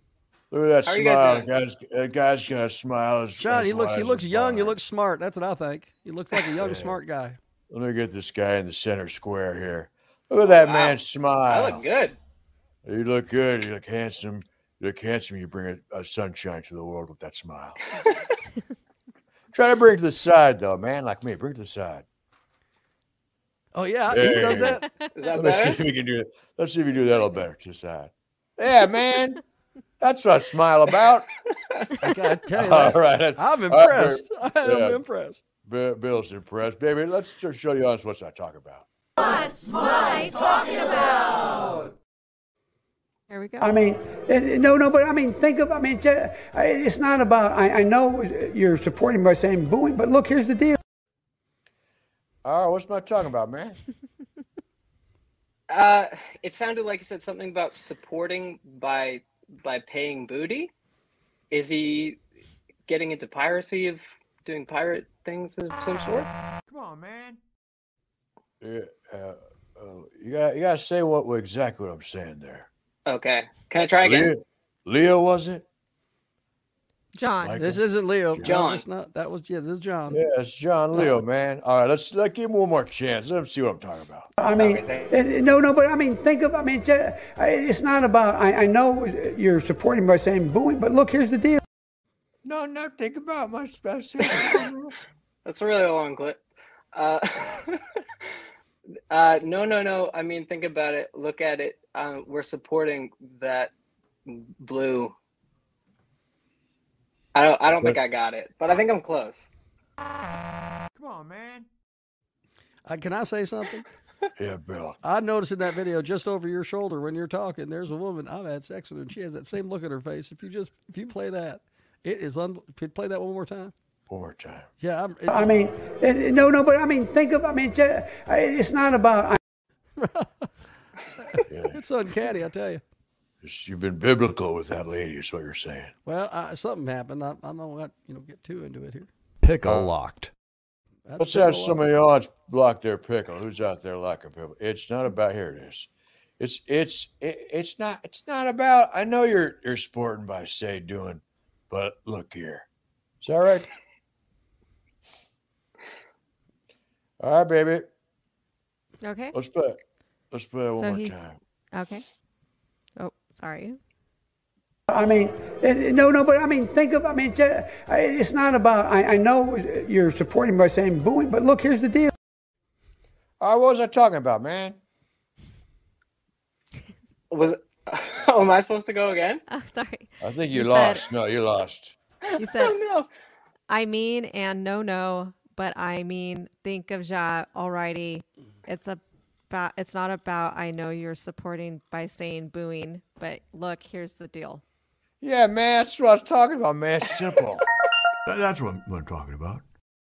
look at that How are you smile. guys The guy's, that guy's got a smile. as- John, as he looks he wide looks as a young. He barn. looks smart. That's what I think. He looks like a young, smart guy. Let me get this guy in the center square here. Look at that Wow. man's smile. I look Oh, good. You look good. You look handsome. You look handsome. You bring a, a sunshine to the world with that smile. Try to bring it to the side, though, man. Like me, bring it to the side. Oh yeah, There he you does go. that. Is that Let's see better? if we can do. Let's see if you do that a little better to the side. Yeah, man. That's what I smile about. I gotta tell you All that. right, that's- I'm right, we're- impressed. I'm Uh, yeah. impressed. Bi- Bill's impressed, baby. Let's just show you honest what's I talk about. Here we go. I mean, eh, no, no, but I mean, think of, I mean, ju- I- it's not about, I, I know you're supporting by saying booing, but look, here's the deal. All right, Oh, what's my talking about, man? Uh, it sounded like he said something about supporting by by paying booty. Is he getting into piracy of doing pirate things of some sort? Come on, man. Yeah, uh, uh, you got you got to say what what- exactly what I'm saying there. Okay, can I try again? Leo, Leo was it? John. Like- This isn't Leo. John. No, it's not. That was yeah. This is John. Yeah, it's John Leo, man. All right, let's let give him one more chance. Let him see what I'm talking about. I mean, Oh, Okay, eh, no, no, but I mean, think of, I mean, ju- I- it's not about, I, I know you're supporting by saying booing, but look, here's the deal. No, no, think about my special. That's a really long clip. Uh, uh, no, no, no. I mean, think about it. Look at it. Um, we're supporting that blue. I don't. I don't think I got it, but I think I'm close. Uh, can I say something? yeah, Bill. I noticed in that video, just over your shoulder when you're talking, there's a woman I've had sex with, and she has that same look on her face. If you just if you play that, it is un. if you Play that one more time. One more time. Yeah, I'm, I mean, eh, no, no, but I mean, think of, I mean, ju- I- it's not about, I, Yeah, it's uncanny. I tell you. it's- you've been biblical with that lady. Is what you're saying. Well, I, something happened. I, I don't want you know get too into it here. Pickle Uh, locked. That's Let's been a have while. some of the odds block their pickle. Who's out there like a pickle? It's not about here it is. It's it's it, it's not it's not about I know you're you're sporting by say doing, but look here. Is that right? All right, baby. okay. Let's play. Let's play one So more he's- time. Okay. Oh, sorry. I mean, eh, no, no, but I mean, think of, I mean, ju- I- it's not about, I, I know you're supporting by saying booing, but look, here's the deal. All right, Oh, what was I talking about, man? Was oh, am I supposed to go again? Oh, sorry. I think you, You said- lost. no, you lost. You Oh said no! I mean and no no, but I mean think of Ja alrighty. It's about it's not about I know you're supporting by saying booing, but look, here's the deal. Yeah, man, that's what I was talking about, man. It's simple. That- that's what I'm, what I'm talking about.